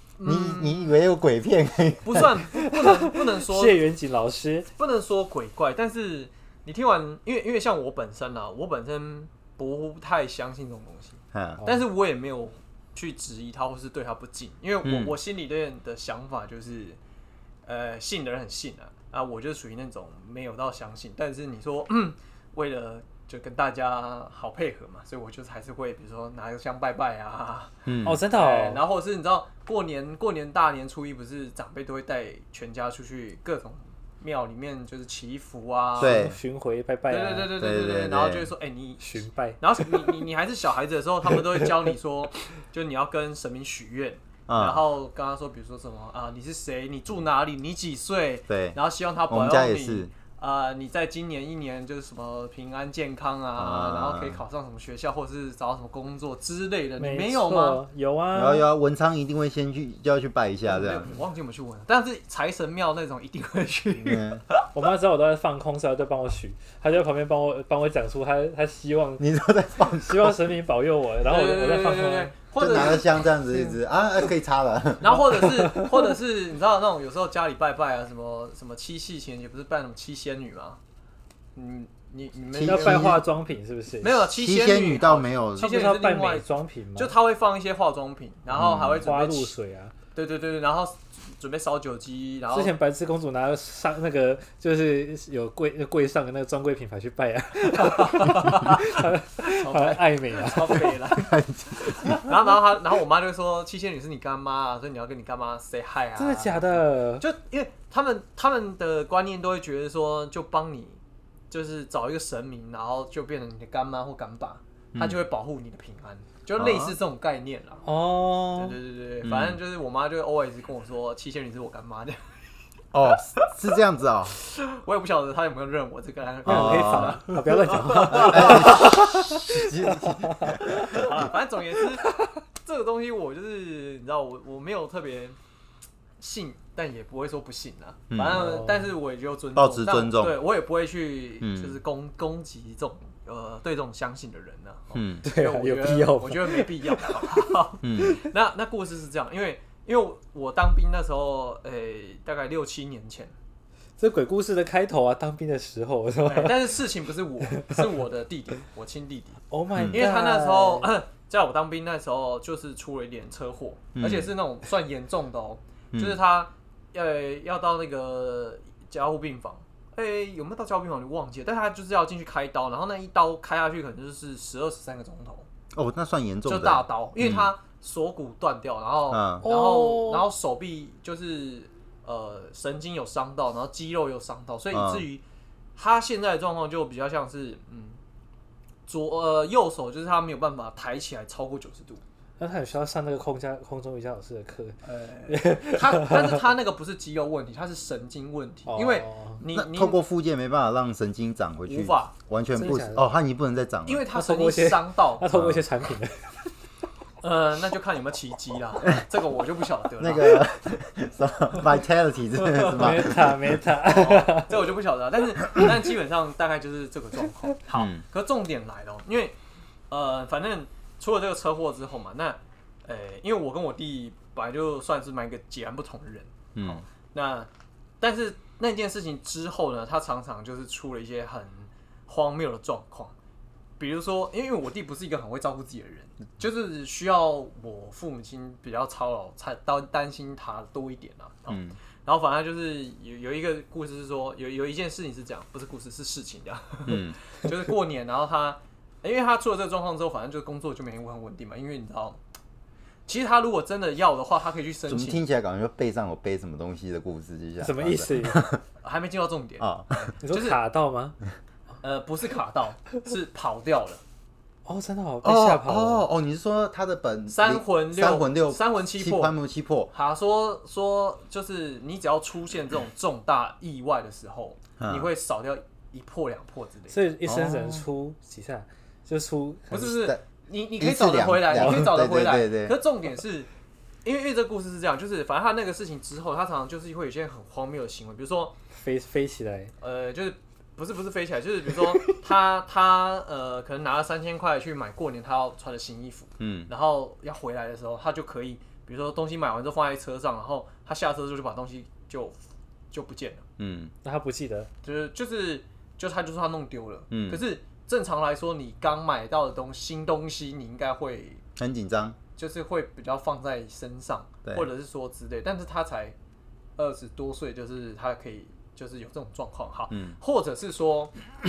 你嗯你以为有鬼片 可以？不算，不不能不能说 谢元锦老师，不能说鬼怪，但是你听完，因为因为像我本身啊，我本身不太相信这种东西，嗯哦但是我也没有去质疑他或是对他不敬，因为我、嗯我心里面的想法就是，呃，信的人很信啊，啊，我就属于那种没有到相信，但是你说，嗯，为了就跟大家好配合嘛，所以我就还是会比如说拿个香拜拜啊，嗯哦，真的对，哦，然后或者是你知道过年过年大年初一不是长辈都会带全家出去各种庙里面就是祈福啊，对哦巡回拜对拜啊，对对对对对对对，对然后就会说，哎、你巡拜，然后你你你还是小孩子的时候，他们都会教你说，就你要跟神明许愿，然嗯，后跟他说，比如说什么啊，你是谁，你住哪里，你几岁，对，然后希望他我保们家佑你也是，啊、你在今年一年就是什么平安健康啊，啊然后可以考上什么学校，或者是找到什么工作之类的，你没有错吗？？有啊，然后嗯要文昌一定会先去就要去拜一下这样。我忘记我们去问了，但是财神庙那种一定会去。 嗯，我妈知道我都在放空，所以她就帮我许，她就在旁边帮我帮我讲出她她希望你都在放，希望神明保佑我，然后我对对我对在放啊对对对空，， 或就者拿是着香这样子一直啊，啊可以插了。然后或者是或者是你知道那种有时候家里拜拜啊，什么什么七夕情人节不是拜什么七仙女吗？嗯，你你们七要拜化妆品是不是？没有七七仙仙女女倒没有她七不仙女是要是拜另外美，妆品吗？就他会放一些化妆品，然后还会准嗯花备露起水啊。对对对对，然后准备烧酒鸡，然后之前白痴公主拿上那个就是有柜柜上的那个专柜品牌去 拜啊，超好像爱美啊，超肥 了。然后然后他然后我妈就会说七仙女是你干妈啊，所以你要跟你干妈 say hi 啊。真的假的？就因为他们他们的观念都会觉得说，就帮你就是找一个神明，然后就变成你的干妈或干爸，嗯他就会保护你的平安，就类似这种概念啦。对哦，对对对对，嗯反正就是我妈就 always 跟我说，七仙女是我干妈的， 哦，是这样子哦。我也不晓得她有没有认我这个干那我可以哦仿啊，啊不要乱讲话。 好了，反正总而言之，这个东西我就是你知道，我我没有特别信，但也不会说不信啊。嗯反正，哦但是我也就尊重，抱持尊重但对我也不会去嗯就是攻、攻击这种呃对这种相信的人呢、啊。哦嗯 对啊，因为有我觉得我觉得必要吗？没必要。好不好嗯那那故事是这样，因为因为我当兵那时候，诶、大概六七年 前，这鬼故事的开头啊，当兵的时候是吧哎但是事情不是我，是我的弟弟，我亲弟弟， ？Oh my，嗯因为他那时候啊 god 在我当兵那时候就是出了一点车祸，嗯而且是那种算严重的哦，嗯就是他呃要到那个加护病房。哎、有没有到加护病房就忘记了，但他就是要进去开刀，然后那一刀开下去可能就是十二十三个钟头，哦，那算严重就的，大刀，因为他锁骨断掉，然后、嗯然后、哦然后手臂就是呃神经有伤到，然后肌肉有伤到，所以嗯以至于他现在的状况就比较像是嗯左呃右手就是他没有办法抬起来超过九十度，那他有需要上那个空家空中瑜伽老师的课，呃，哎 他但是他那个不是肌肉问题，他是神经问题，哦因为你那你透过附件没办法让神经长回去无法，完全不真的假的哦，它已经不能再长了，因为他那透神过经一些伤到，他透过一些产品 的，呃，那就看有没有奇迹啦，这个我就不晓得了。那个什么 vitality 之类 的是吗？ Meta Meta，哦这我就不晓得了，但是但基本上大概就是这个状况。好，嗯可重点来了哦，因为呃，反正出了这个车祸之后嘛，那呃，因为我跟我弟本来就算是蛮一个截然不同的人，嗯那但是那件事情之后呢，他常常就是出了一些很荒谬的状况，比如说，因为我弟不是一个很会照顾自己的人，就是需要我父母亲比较操劳，才担担心他多一点啊。哦嗯然后反正就是有有一个故事是说，有有一件事情是这样，不是故事是事情这样，嗯就是过年，然后他，因为他出了这个状况之后，反正就工作就没很稳定嘛，因为你知道，其实他如果真的要的话，他可以去申怎么请，听起来感觉背上有背什么东西的故事？就像什么意思？还没进到重点， 啊？你说就是卡到吗？呃，不是卡到，是跑掉了，哦，真的好被吓哦跑了。哦哦，你是说他的本三魂六三魂六三魂七魄三魂七魄？他说说就是你只要出现这种重大意外的时候，嗯你会少掉一破两破之类的。所以一生只能出几下，就出不是不是但，你你一可以次找得两回来，两你可以找得回来。对对对对可重点是，因为因为这故事是这样，就是反正他那个事情之后，他常常就是会有一些很荒谬的行为，比如说飞飞起来，呃，就是不是不是飞起来，就是比如说他他呃可能拿了三千块去买过年他要穿的新衣服，嗯然后要回来的时候，他就可以比如说东西买完之后放在车上，然后他下车之后就把东西就就不见了。嗯那他不记得就是就是就他就说他弄丢了，嗯可是正常来说，你刚买到的东新东西，你应该会很紧张。就是会比较放在身上对，或者是说之类，但是他才二十多岁，就是他可以就是有这种状况哈，嗯或者是说，